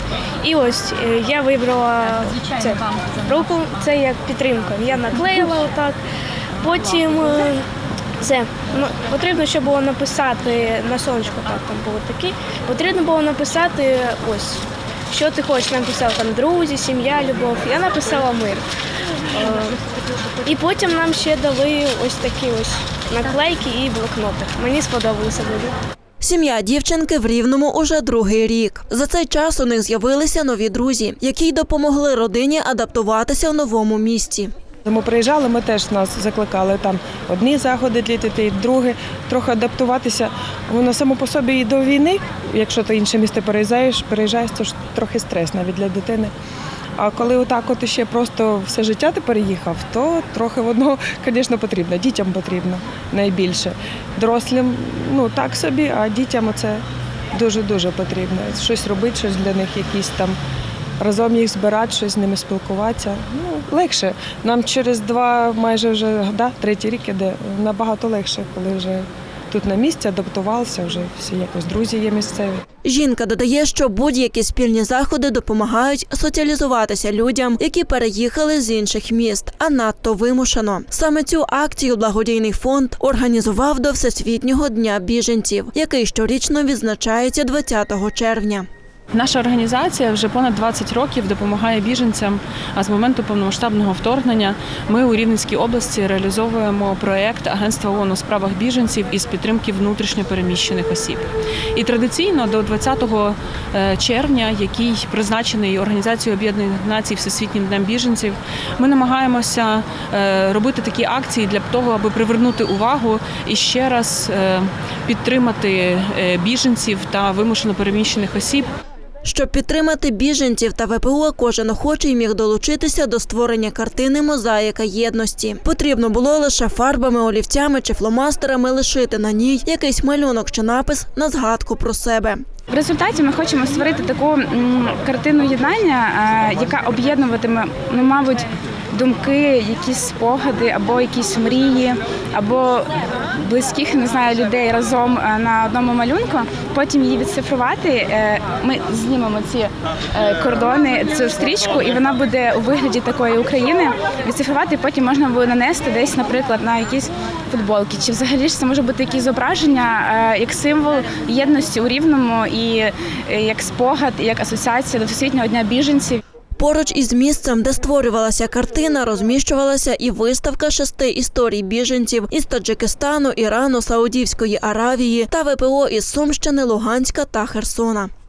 І ось е, я вибрала це руку, це як підтримка. Я наклеїла отак. Потім це ну, потрібно ще було написати на сонечку, так там було такі. Потрібно було написати ось. Що ти хочеш? Написав там друзі, сім'я, любов. Я написала мир. Е, І потім нам ще дали ось такі ось наклейки і блокноти. Мені сподобалося дуже. Сім'я дівчинки в Рівному уже другий рік. За цей час у них з'явилися нові друзі, які й допомогли родині адаптуватися в новому місті. Ми приїжджали, ми теж нас закликали там одні заходи для дітей, другі, трохи адаптуватися. Воно само по собі і до війни, якщо ти інше місто переїжджаєш, переїжджаєш, то ж трохи стрес навіть для дитини. А коли отак от ще просто все життя ти переїхав, то трохи воно, звісно, потрібно. Дітям потрібно найбільше. Дорослим, ну так собі, а дітям це дуже-дуже потрібно. Щось робити, щось для них, якісь там разом їх збирати, щось з ними спілкуватися. Ну, легше. Нам через два, майже вже да, третій рік іде, набагато легше, коли вже тут на місці адаптувалися, вже всі якось друзі є місцеві. Жінка додає, що будь-які спільні заходи допомагають соціалізуватися людям, які переїхали з інших міст, а надто вимушено. Саме цю акцію благодійний фонд організував до Всесвітнього дня біженців, який щорічно відзначається 20 червня. Наша організація вже понад 20 років допомагає біженцям. А з моменту повномасштабного вторгнення ми у Рівненській області реалізовуємо проект Агентства ООН у справах біженців із підтримки внутрішньопереміщених осіб. І традиційно до 20 е, червня, який призначений Організацією Об'єднаних Націй Всесвітнім днем біженців, ми намагаємося е, робити такі акції для того, аби привернути увагу і ще раз е, підтримати біженців та вимушено переміщених осіб. Щоб підтримати біженців та ВПО, кожен охочий міг долучитися до створення картини Мозаїка єдності. Потрібно було лише фарбами, олівцями чи фломастерами лишити на ній якийсь малюнок чи напис на згадку про себе. В результаті ми хочемо створити таку картину єднання, е, яка об'єднуватиме, ну, мабуть, думки, якісь спогади або якісь мрії, або близьких не знаю людей разом е, на одному малюнку. Потім її відцифрувати. Е, Ми знімемо ці е, кордони, цю стрічку, і вона буде у вигляді такої України. Відцифрувати потім можна буде нанести десь, наприклад, на якісь футболки. Чи взагалі ж це може бути якісь зображення як символ єдності у рівному і як спогад, і як асоціація до Всесвітнього дня біженців. Поруч із місцем, де створювалася картина, розміщувалася і виставка шести історій біженців із Таджикистану, Ірану, Саудівської Аравії та ВПО із Сумщини, Луганська та Херсона.